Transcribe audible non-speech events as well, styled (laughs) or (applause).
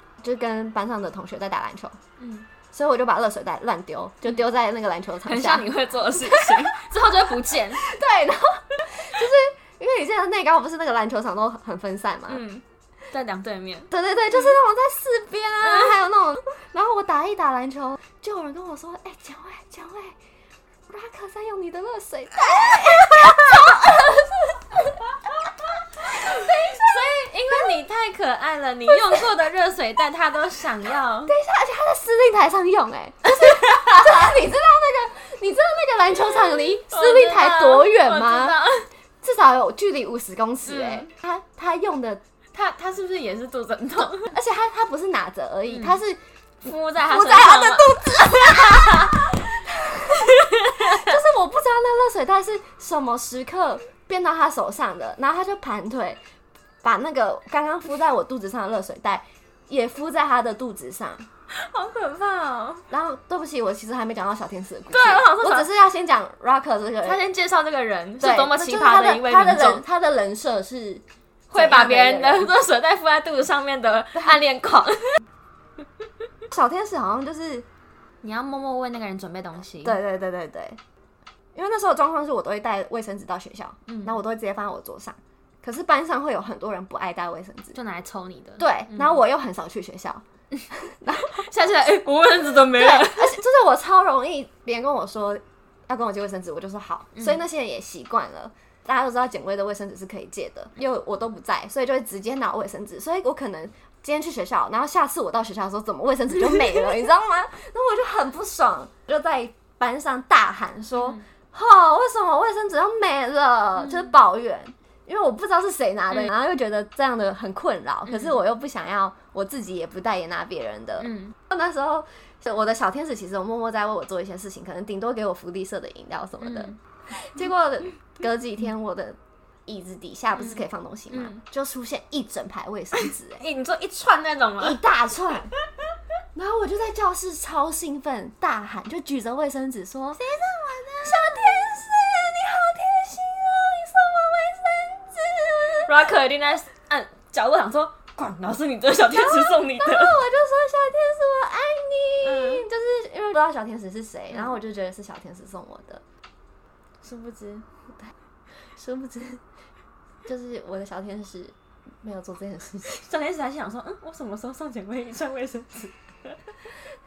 就跟班上的同学在打篮球，嗯，所以我就把热水袋乱丢，就丢在那个篮球场很下像。你会做的事情，之后就会不见。 (laughs) 对，然后 (laughs) 就是因为你现在内高不是那个篮球场都很分散嘛， (laughs) 嗯，在两对面。对对对，就是那种在四边啊，嗯还有那种，然后我打一打篮球，就有人跟我说：“哎、蒋伟，蒋伟，Rock 在用你的热水袋。所以，因为你太可爱了，你用过的热水袋他都想 (laughs) 要。等一下，而且他在司令台上用、哎，就是 (laughs) 就是你知道那个，你知道那个篮球场 (laughs) 离 (laughs) 司令台多远我知吗？道？至少有距离五十公尺、哎、嗯他他用的，他他是不是也是肚子 (laughs) 很痛，而且他他不是拿着而已，嗯他是敷在他敷身在他上的吗肚子。就是我不知道那热水袋是什么时刻变到他手上的，然后他就盘腿把那个刚刚敷在我肚子上的热水袋也敷在他的肚子上。好可怕哦！然后对不起，我其实还没讲到小天使的故事。对我啊想说我小只是要先讲 Rocker 这个他人，先介绍这个人对是多么这奇就是葩他的一位他的民众人，，他的人设是会把别人怎样的一个人热水袋敷在肚子上面的暗恋狂。小天使好像嗯就是你要默默为那个人准备东西。对对对对对，因为那时候的状况是我都会带卫生纸到学校，嗯然后我都会直接放在我桌上。可是班上会有很多人不爱带卫生纸，就拿来抽你的。对，然后我又很少去学校，下次来，哎、我卫生纸都没对，了而。且就是我超容易，别人跟我说要跟我借卫生纸，我就说好，嗯所以那些人也习惯了。大家都知道简薇的卫生纸是可以借的，嗯因为我都不在，所以就会直接拿卫生纸。所以我可能今天去学校，然后下次我到学校的时候，怎么卫生纸就没 (laughs) 了，你知道吗？然后我就很不爽，就在班上大喊说：“嗯哦，为什么卫生纸要没了？”就是抱怨，因为我不知道是谁拿的，嗯然后又觉得这样的很困扰，可是我又不想要我自己也不带也拿别人的，嗯，那时候我的小天使其实有默默在为我做一些事情，可能顶多给我福利社的饮料什么的。嗯 (laughs) 结果隔几天，我的椅子底下不是可以放东西吗？嗯就出现一整排卫生纸、欸哎、你说一串那 (laughs) 种啊哎，一吗？大串。然后我就在教室超兴奋，大喊，就举着卫生纸说：“谁让我的小天使，你好贴心哦，你送我卫生纸。” Rocker 一定在按角落想说，管老师你这小天使送你 (laughs) 的，我就说小天使我爱你，嗯就是因为不知道小天使是谁，然后我就觉得是小天使送我的，殊不知，殊不知，就是我的小天使没有做这件事情。小天使还想说，嗯，我什么时候送姐妹一串卫生纸？ (laughs)